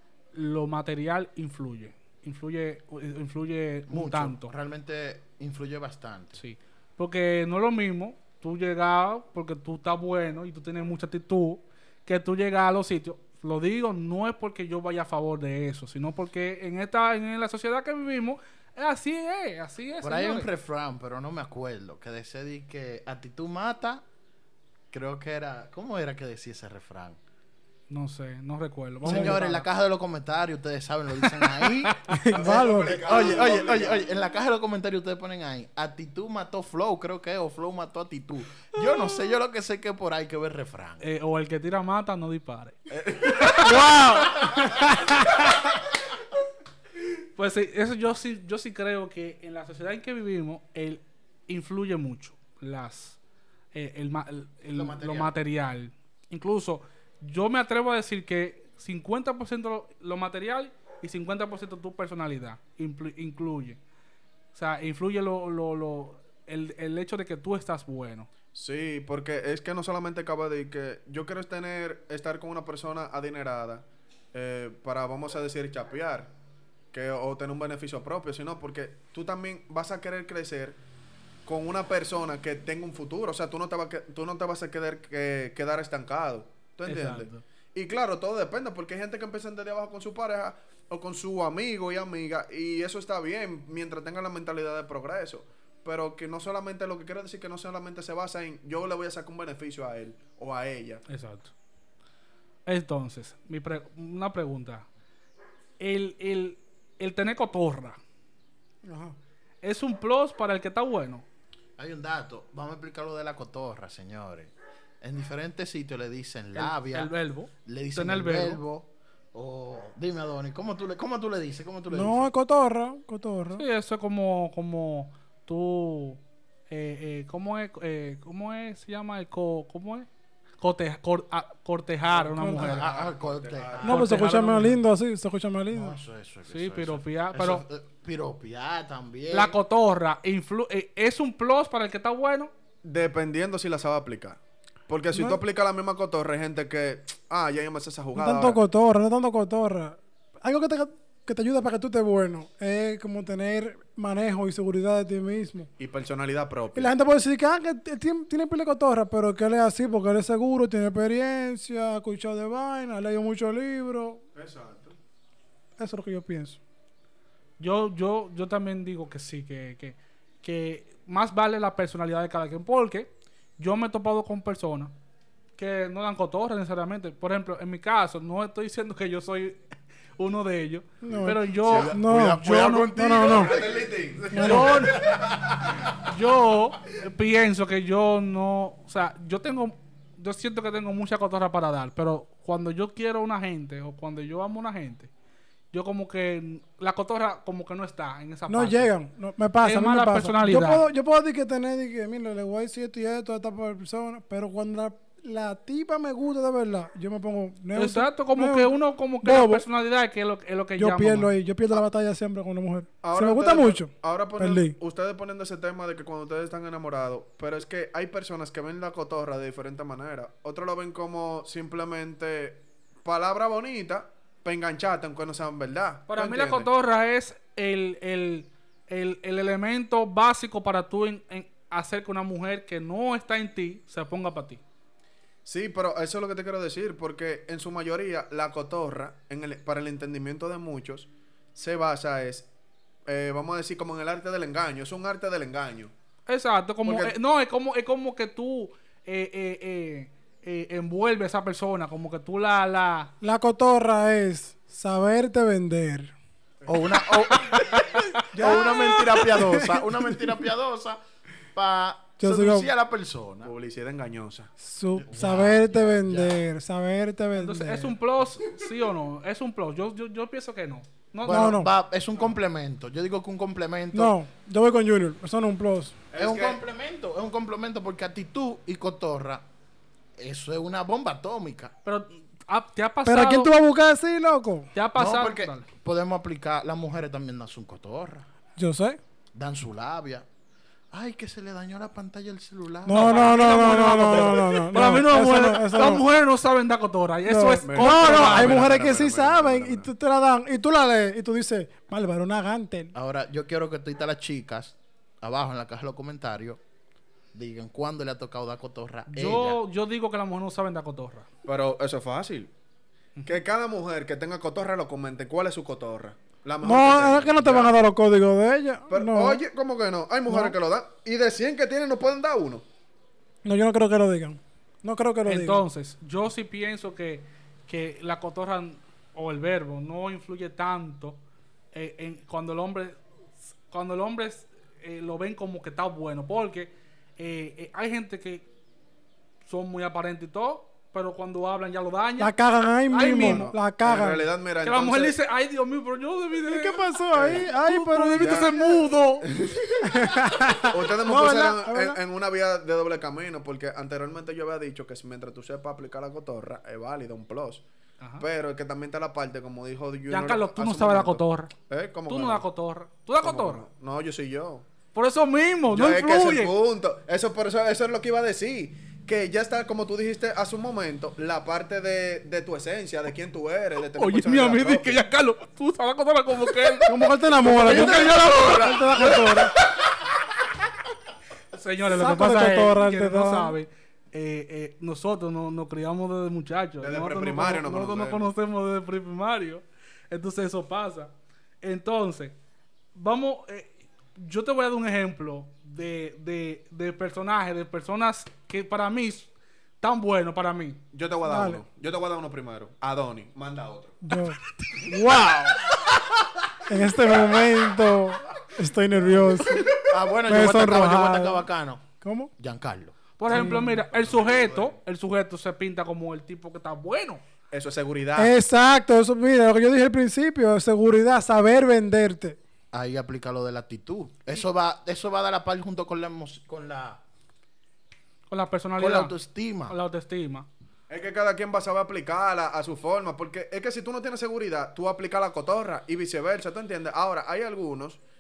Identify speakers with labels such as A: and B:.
A: lo material influye. Influye, influye un
B: mucho.
A: tanto.
B: Realmente influye bastante.
A: Sí. Porque no es lo mismo tú llegar porque tú estás bueno y tú tienes mucha actitud que tú llegas a los sitios. Lo digo, no es porque yo vaya a favor de eso, sino porque en esta en la sociedad que vivimos, eh, así es, así es.
B: Por ahí hay un
A: señores.
B: refrán, pero no me acuerdo, que decía di que actitud mata. Creo que era. ¿Cómo era que decía ese refrán?
A: no sé, no recuerdo. Vamos a
B: Señores, en la
A: buscarla.
B: caja de los comentarios, ustedes saben, lo dicen ahí.
C: Bárbaro.
B: oye, oye, oye, oye, en la caja de los comentarios ustedes ponen ahí. Actitud mató flow, creo que es, o flow mató actitud. Yo no sé, yo lo que sé es que por ahí hay que ver refrán.
A: Eh, o el que tira mata no dispare. Pues sí, eso yo sí, yo sí creo que en la sociedad en que vivimos, él influye mucho las eh, el, ma- el- el-
B: Lo
A: lo,
B: material.
A: material. Incluso, yo me atrevo a decir que 50% lo, lo material y 50% tu personalidad implu- incluye. O sea, influye lo, lo- lo- el, el hecho de que tú estás bueno.
D: Sí, porque es que no solamente acaba de que yo quiero tener, estar con una persona adinerada eh, para, vamos a decir, chapear que, o tener un beneficio propio, sino porque tú también vas a querer crecer con una persona que tenga un futuro. O sea, tú no te, va a que- tú no te vas a quedar, que- quedar estancado. ¿Tú entiendes?
A: Exacto.
D: Y claro, todo depende, porque hay gente que empieza desde abajo con su pareja o con su amigo y amiga, y eso está bien mientras tenga la mentalidad de progreso. Pero que no solamente, lo que quiero decir que no solamente se basa en yo le voy a sacar un beneficio a él o a ella.
A: Exacto. Entonces, mi pre- una pregunta. El, el, el tener cotorra
C: Ajá.
A: es un plus para el que está bueno.
B: Hay un dato, vamos a explicar lo de la cotorra, señores. En diferentes sitios le dicen labia,
A: El, el verbo.
B: le dicen
A: tener
B: el
A: verbo.
B: verbo. O, dime, Adonis, ¿cómo tú le, cómo tú le dices? ¿Cómo tú le
C: No,
B: dices?
C: es cotorra, cotorra.
A: Sí, eso es como, como tú. Eh, eh, ¿Cómo es? Eh, ¿Cómo es? Se llama el co. ¿Cómo es? Cote- cor- a- cortejar a una
C: Cortejar.
A: mujer.
B: Ah, ah, corte.
C: No, pero se escucha
A: Cortejar a
C: más
A: los-
C: lindo así, se escucha más lindo.
B: No, eso, eso, eso,
A: Sí,
B: eso,
A: piropiar,
B: eso.
A: pero-
B: Eso, eh, piropiar también.
A: La cotorra influ- eh, es un plus para el que está bueno.
D: Dependiendo si la sabe aplicar. Porque si
C: No.
D: tú aplicas la misma cotorra, hay gente que, ah, ya yo me sé esa
C: No
D: jugada.
C: tanto
D: ahora".
C: cotorra, no tanto cotorra. Algo que te, que te ayuda para que tú estés bueno es como tener manejo y seguridad de ti mismo.
D: Y personalidad
C: Y
D: propia.
C: la gente puede decir que, ah, que t- tiene, tiene pila de cotorra, pero que él es así porque él es seguro, tiene experiencia, ha escuchado de vaina, ha leído muchos libros.
D: Exacto.
C: Eso es lo que yo pienso.
A: Yo, yo, yo también digo que sí, que, que, que más vale la personalidad de cada quien. Porque yo me he topado con personas que no dan cotorra necesariamente. Por ejemplo, en mi caso, no estoy diciendo que yo soy uno de ellos,
C: No.
A: pero yo,
C: No, yo no, no, no, no.
A: yo, yo pienso que yo no, o sea, yo tengo, yo siento que tengo mucha cotorra para dar, pero cuando yo quiero a una gente o cuando yo amo a una gente, yo como que la cotorra como que no está en esa
C: No
A: parte.
C: llegan, no, me pasa.
A: Es
C: a mí me
A: mala
C: pasa.
A: personalidad.
C: Yo puedo, yo puedo decir que tener, de que, mira, le voy a decir esto y esto a esta persona, pero cuando la la tipa me gusta de verdad, yo me pongo neutro.
A: Exacto, como
C: neutro.
A: que uno, como que la
C: Bobo.
A: personalidad que es lo, es lo que
C: Yo
A: llama
C: pierdo
A: más.
C: ahí, yo pierdo la batalla siempre con una mujer.
D: Ahora
C: si me gusta
D: ustedes-
C: mucho,
D: Ahora ponen-
C: perdí.
D: ustedes poniendo ese tema de que cuando ustedes están enamorados, pero es que hay personas que ven la cotorra de diferente manera. Otros lo ven como simplemente palabra bonita para engancharte, aunque no sean verdad.
A: Para
D: ¿Tú
A: mí la
D: entiendes?
A: cotorra es el, el, el, el elemento básico para tú en- en hacer que una mujer que no está en ti se ponga para ti.
D: Sí, pero eso es lo que te quiero decir, porque en su mayoría la cotorra, en el- para el entendimiento de muchos, se basa es, eh, vamos a decir, como en el arte del engaño. Es un arte del engaño.
A: Exacto, como
D: Porque-
A: eh, no, es como es como que tú eh, eh, eh, eh, envuelves a esa persona, como que tú la la
C: la cotorra es saberte vender.
B: O una, o- o una mentira piadosa. Una mentira piadosa para
C: Yo
B: seducir
C: sigo-
B: a la
A: Ah.
B: persona.
D: Publicidad engañosa.
C: Su- saberte vender, saberte vender.
A: entonces es un plus, sí o no? Es un plus. Yo yo, yo pienso que no. No,
B: Bueno,
C: no.
B: va- es un complemento. Yo digo que un complemento.
C: No, yo voy con Junior, eso no es un plus.
B: Es,
D: Es
B: un
D: que-
B: complemento. Es un complemento porque actitud y cotorra, eso es una bomba atómica.
A: pero ah, te ha pasado
C: Pero ¿a quién tú vas a buscar así, loco?
A: te ha
B: No,
A: pasado
B: porque
A: Dale.
B: podemos aplicar. Las mujeres también dan su cotorra.
C: Yo sé.
B: Dan su labia. Ay, que se le dañó la pantalla del celular.
C: No, no, no, no, no, no, no, no.
A: Para mí no,
C: eso
A: mujeres-
C: eso
A: las
C: no.
A: mujeres no saben dar cotorra, y eso
C: No,
A: es
C: no,
D: Mira,
C: no, hay mujeres
D: mira, mira,
C: que
D: mira,
C: sí
D: mira,
C: saben
D: mira,
C: y
D: mira.
C: tú te la dan y tú la lees y tú dices, mal varón agante.
B: Ahora, yo quiero que todas las chicas, abajo en la caja de los comentarios, digan cuándo le ha tocado dar cotorra. a
A: yo yo digo que las mujeres no saben dar cotorra.
D: Pero eso es fácil. Que cada mujer que tenga cotorra lo comente. ¿Cuál es su cotorra? La
C: No,
D: mejor tenga.
C: es que no te
D: Ya.
C: van a dar los códigos de ella.
D: Pero,
C: no.
D: Oye, ¿cómo que no? Hay mujeres que lo dan. Y de 100 que tienen, no pueden dar uno.
C: no, yo no creo que lo digan. No creo que lo digan.
A: Entonces, yo sí pienso que, que la cotorra n- o el verbo no influye tanto eh, en cuando el hombre cuando el hombre es, eh, lo ven como que está bueno, porque eh, eh, hay gente que son muy aparentes y todo, pero cuando hablan ya lo dañan.
C: La cagan ahí mismo.
A: Ahí mismo.
C: La
D: En
C: cagan.
D: realidad, mira,
A: que la mujer
D: entonces,
A: dice, ay Dios mío, pero yo debí de...
C: ¿Qué pasó ahí?
D: Eh,
C: Ay, pero debiste
D: ya.
C: ser mudo.
D: ustedes me
C: No,
D: pusieron
C: ¿verdad? ¿verdad?
D: en, en una vía de doble camino, porque anteriormente yo había dicho que si mientras tú sepas aplicar la cotorra, es válido, un plus.
A: Ajá.
D: Pero es que también está la parte, como dijo Junior
A: Giancarlo, tú
D: hace
A: no
D: un
A: sabes la
D: momento.
A: cotorra.
D: ¿Eh? ¿Cómo
A: Tú
D: que
A: no das cotorra. Tú das
D: ¿Cómo que
A: cotorra.
D: No, No, yo soy yo.
A: Por eso mismo,
D: Yo,
A: no
D: es que ese es el
A: influye.
D: punto. Eso, por eso, eso es lo que iba a decir. Que ya está, como tú dijiste hace un momento, la parte de, de tu esencia, de quién tú eres, de tener
A: Oye, mi
D: personalidad
A: amigo,
D: propia.
A: que Giancarlo, tú sabes la cotorra como que él.
C: Como que él te enamora.
D: Yo
C: Él
D: te
C: te
D: digo la
C: él te da cotorra.
A: Señores, lo que
C: Saco de
A: pasa
C: cotorra,
A: es que
C: te
A: no
C: da.
A: saben. eh, eh, nosotros no- nos criamos desde muchachos.
D: Desde
A: Nosotros no
D: preprimario
A: cono-
D: nos
A: Nosotros nos conocemos desde preprimario. Entonces eso pasa. Entonces, vamos, eh, yo te voy a dar un ejemplo de, de, de personajes, de personas que para mí tan bueno para mí.
D: Yo te voy a dar
C: Dale.
D: uno. Yo te voy a dar uno primero. A Donny, manda otro.
C: Yo. En este momento estoy nervioso.
B: Ah, bueno, yo
C: Me
B: voy a atacar, yo voy a
C: sonrojado.
B: atacar bacano.
C: ¿Cómo?
B: Giancarlo.
A: Por ejemplo, mira, el sujeto, el sujeto se pinta como el tipo que está bueno.
D: Eso es
A: Eh,
D: seguridad.
C: Exacto, eso mira, lo que yo dije al principio, seguridad, saber venderte.
B: Ahí aplica lo de la actitud. Eso va, eso va a dar la par junto con la emo- con la,
A: Con la personalidad.
B: con la autoestima.
A: Con la autoestima.
D: Es que cada quien va a saber aplicarla a su forma, porque es que si tú no tienes seguridad, tú aplicas la cotorra y viceversa, ¿tú entiendes? Ahora, hay algunos